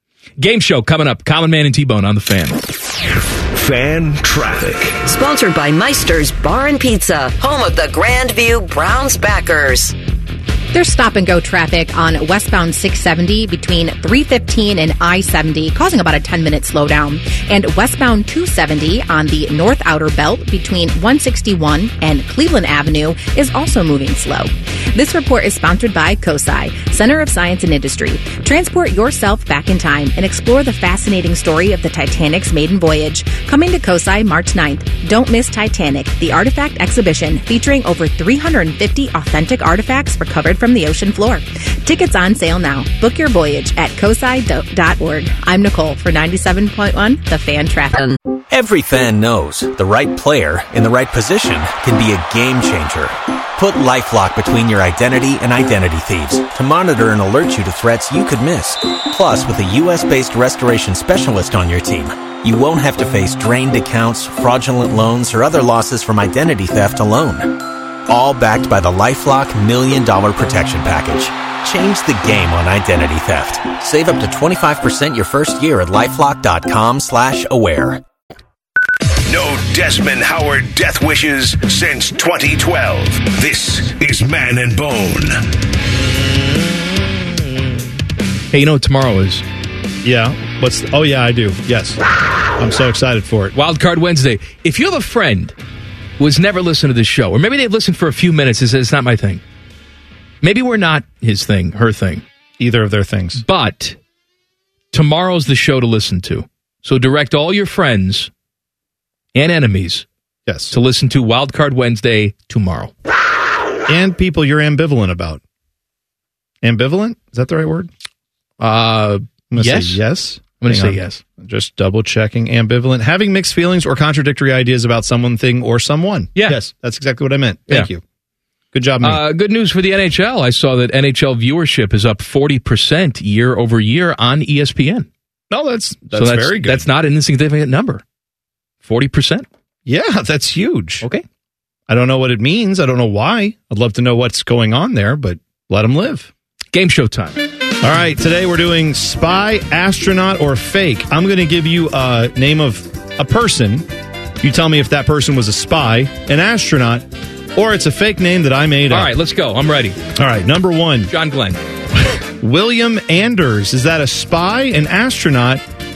Game show coming up. Common Man and T Bone on the fan. Fan traffic. Sponsored by Meister's Bar and Pizza, home of the Grandview Browns backers. There's stop and go traffic on westbound 670 between 315 and I 70, causing about a 10 minute slowdown, and westbound 270 on the north outer belt between 161 and Cleveland Avenue is also moving slow. This report is sponsored by COSI, Center of Science and Industry. Transport yourself back in time and explore the fascinating story of the Titanic's maiden voyage. Coming to COSI March 9th, don't miss Titanic, the artifact exhibition featuring over 350 authentic artifacts recovered from the ocean floor. Tickets on sale now. Book your voyage at cosi.org. I'm Nicole for 97.1 The Fan Traffic. Every fan knows the right player in the right position can be a game changer. Put LifeLock between your identity and identity thieves to monitor and alert you to threats you could miss. Plus, with a U.S.-based restoration specialist on your team, you won't have to face drained accounts, fraudulent loans, or other losses from identity theft alone. All backed by the LifeLock Million Dollar Protection Package. Change the game on identity theft. Save up to 25% your first year at LifeLock.com slash aware. No Desmond Howard death wishes since 2012. This is Man and Bone. Hey, you know what tomorrow is? Yeah. What's? oh yeah, I do. Yes. I'm so excited for it. Wild Card Wednesday. If you have a friend who has never listened to this show, or maybe they've listened for a few minutes and said it's not my thing. Maybe we're not his thing, her thing, either of their things. But tomorrow's the show to listen to. So direct all your friends and enemies, yes, to listen to Wild Card Wednesday tomorrow. And people you're ambivalent about. Ambivalent? Is that the right word? Uh, I'm gonna yes. Say yes. I'm gonna Hang say on. yes. Just double checking. Ambivalent. Having mixed feelings or contradictory ideas about someone, thing, or someone. Yeah. Yes. That's exactly what I meant. Thank Yeah. you. Good job, me. Uh, good news for the NHL. I saw that NHL viewership is up 40% year over year on E ESPN. no, that's So that's, very good. That's not an insignificant number. 40%. yeah, that's huge. Okay. I don't know what it means. I don't know why. I'd love to know what's going on there, but let them live. Game show time. All right, today we're doing spy, astronaut, or fake. I'm going to give you a name of a person. You tell me if that person was a spy, an astronaut, or it's a fake name that I made All up. right, let's go. I'm ready. All right, number one John Glenn. William Anders. Is that a spy, an astronaut,